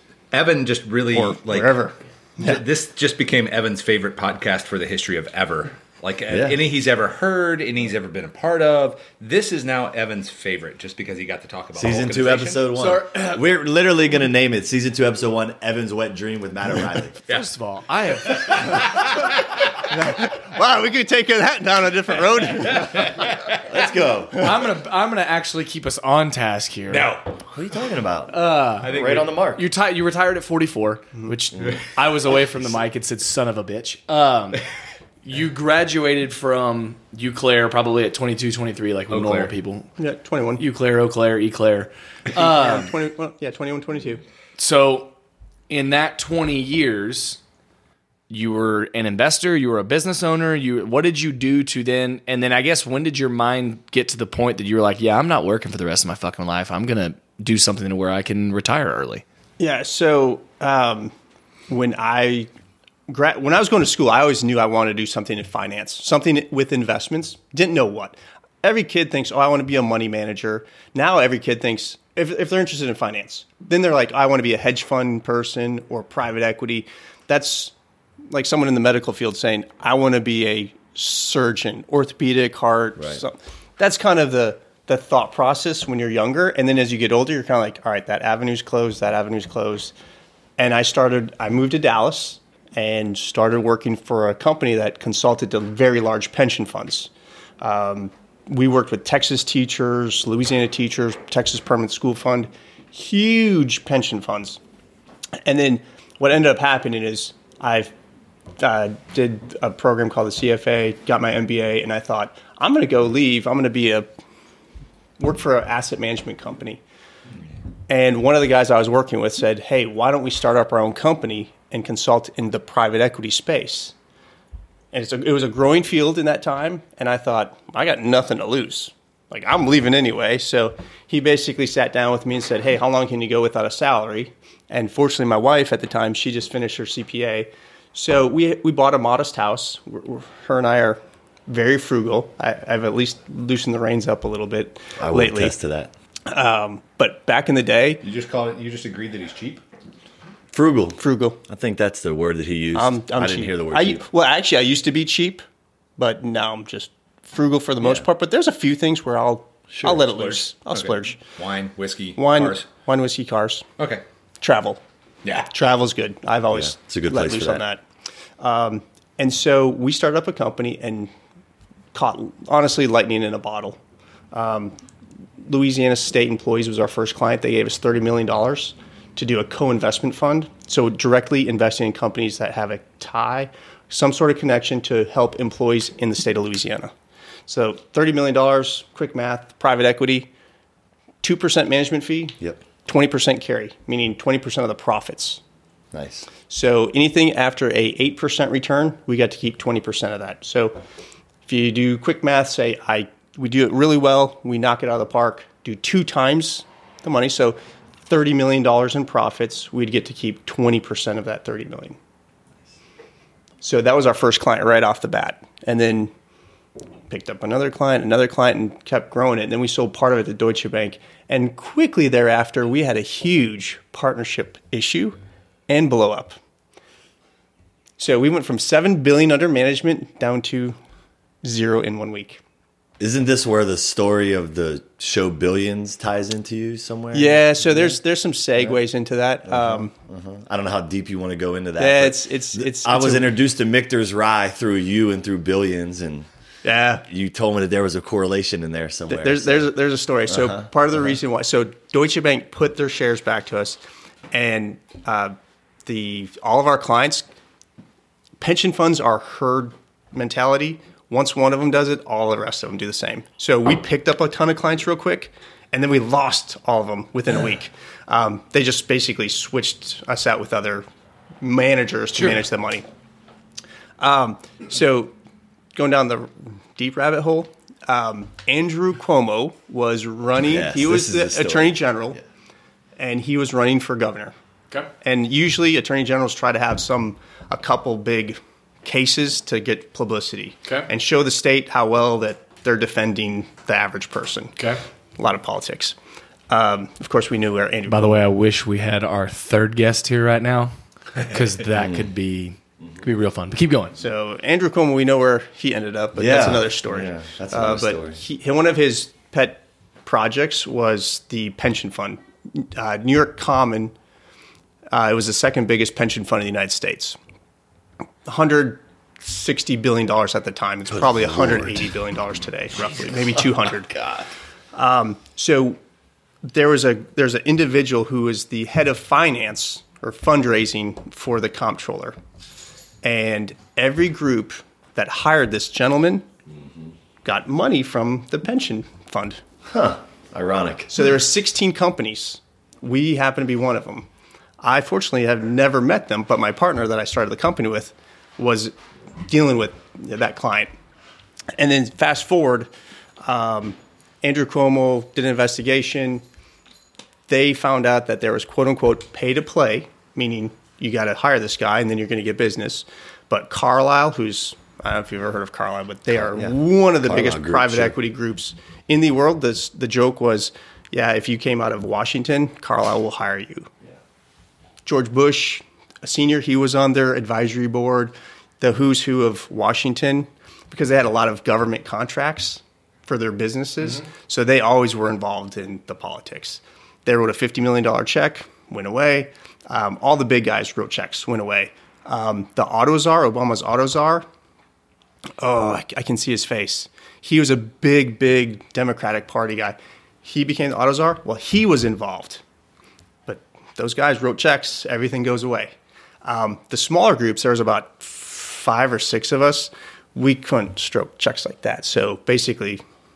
Evan just really Or like wherever. th- this just became Evan's favorite podcast for the history of ever. Like uh, Yeah. any he's ever heard, any he's ever been a part of. This is now Evan's favorite just because he got to talk about Season two, vulcanization. episode one. We're literally gonna name it season two, episode one. Evan's wet dream with Matt O'Reilly. First of all, I have Wow, we could take that down a different road. Let's go. What I'm gonna I'm gonna actually keep us on task here. No, are you talking about? Uh, I think right we- on the mark. You, ti- you retired at 44, Mm-hmm. which I was away from the mic and said, son of a bitch. Um, you graduated from Eau Claire probably at 22, 23, like normal Claire. people. yeah, Um, 21. Eau Claire, Eau Claire, Eau Claire. 20, well, yeah, 21, 22. So, in that 20 years, you were an investor, you were a business owner. You, what did you do to then? And then, I guess, when did your mind get to the point that you were like, "Yeah, I'm not working for the rest of my fucking life. I'm gonna do something to where I can retire early." Yeah. So um, when I gra- when I was going to school, I always knew I wanted to do something in finance, something with investments. Didn't know what. Every kid thinks, "Oh, I want to be a money manager." Now every kid thinks, if, if they're interested in finance, then they're like, I want to be a hedge fund person or private equity. That's like someone in the medical field saying, I want to be a surgeon, orthopedic, heart. some- That's kind of the, the thought process when you're younger. And then as you get older, you're kind of like, all right, that avenue's closed, that avenue's closed. And I started, I moved to Dallas and started working for a company that consulted to very large pension funds Um, we worked with Texas teachers, Louisiana teachers, Texas Permanent School Fund, huge pension funds. And then what ended up happening is I uh, did a program called the CFA, got my MBA, and I thought I'm going to go leave. I'm going to be a work for an asset management company. And one of the guys I was working with said, "Hey, why don't we start up our own company and consult in the private equity space?" and it's a, it was a growing field in that time. And I thought, I got nothing to lose. Like I'm leaving anyway. So he basically sat down with me and said, Hey, how long can you go without a salary? And fortunately, my wife at the time, she just finished her CPA. So we we bought a modest house. We're, we're, her and I are very frugal. I, I've at least loosened the reins up a little bit I will lately. attest to that. But back in the day, You just call it. You just agreed that he's cheap. Frugal. frugal. I think that's the word that he used. I'm, I I'm didn't cheap. hear the word I- cheap. well, actually, I used to be cheap, but now I'm just frugal for the most part. But there's a few things where I'll I'll let it splurge. loose. I'll Okay. splurge. Wine, whiskey, Wine, cars. wine, whiskey, cars, Okay. travel. Yeah. Travel's good. I've always Yeah, it's a good let place loose for on that. Um, and so we started up a company and caught honestly lightning in a bottle. Um, Louisiana State Employees was our first client. They gave us thirty million dollars to do a co-investment fund, so directly investing in companies that have a tie, some sort of connection to help employees in the state of Louisiana. So thirty million dollars, quick math, private equity, two percent management fee, Yep. twenty percent carry, meaning twenty percent of the profits. Nice. So anything after a 8% return, we got to keep 20% of that. So if you do quick math, say I we do it really well, we knock it out of the park, do two times the money, so 30 million dollars in profits, we'd get to keep 20% of that 30 million. So that was our first client right off the bat. And then picked up another client, another client, and kept growing it. And then we sold part of it to Deutsche Bank. And quickly thereafter, we had a huge partnership issue and blow up. So we went from seven billion under management down to zero in one week. Isn't this where the story of the show Billions ties into you somewhere? Yeah, so there's there's some segues into that. Um, I don't know how deep you want to go into that. Yeah, but it's- it's- th- it's- I it's was a- introduced to Michter's Rye through you and through Billions, and yeah, you told me that there was a correlation in there somewhere. there's there's a, there's a story. So part of the reason why so Deutsche Bank put their shares back to us, and uh, the all of our clients, pension funds are herd mentality. Once one of them does it, all the rest of them do the same. So we picked up a ton of clients real quick, and then we lost all of them within a week. Um, they just basically switched us out with other managers to manage the money. Um, so going down the deep rabbit hole, um, Andrew Cuomo was running. Yes, he this is was the the story. attorney general, and he was running for governor. Okay. And usually, attorney generals try to have some a couple big cases to get publicity Okay. and show the state how well that they're defending the average person. Okay. A lot of politics. Um, of course, we knew where Andrew. By the way, I wish we had our third guest here right now because that could be could be real fun. But keep going. So Andrew Cuomo, we know where he ended up, but that's Yeah. another story. Uh, Yeah, that's another but story. He, he- one of his pet projects was the pension fund, uh, New York Common. Uh, it was the second biggest pension fund in the United States. 160 billion dollars at the time. It's probably 180 billion dollars today, roughly, maybe 200. God. Um, so there was a there's an individual who is the head of finance or fundraising for the comptroller and every group that hired this gentleman got money from the pension fund. ironic. So there were 16 companies. We happen to be one of them. I fortunately have never met them, but my partner that I started the company with was dealing with that client. And then fast forward, um, Andrew Cuomo did an investigation. They found out that there was quote unquote pay to play, meaning you got to hire this guy and then you're going to get business. But Carlisle, who's I don't know if you've ever heard of Carlisle, but they are one of the Carlyle biggest Group, private sure. equity groups in the world. This, the joke was yeah, if you came out of Washington, Carlisle will hire you. George Bush, a senior, he was on their advisory board, the who's who of Washington, because they had a lot of government contracts for their businesses. So they always were involved in the politics. They wrote a $50 million check, went away. Um, all the big guys wrote checks, went away. Um, the auto czar, Obama's auto czar, oh, I, I can see his face. He was a big, big Democratic Party guy. He became the auto czar. Well, he was involved but those guys wrote checks. Everything goes away. Um, the smaller groups, there was about five or six of us. We couldn't stroke checks like that. So basically,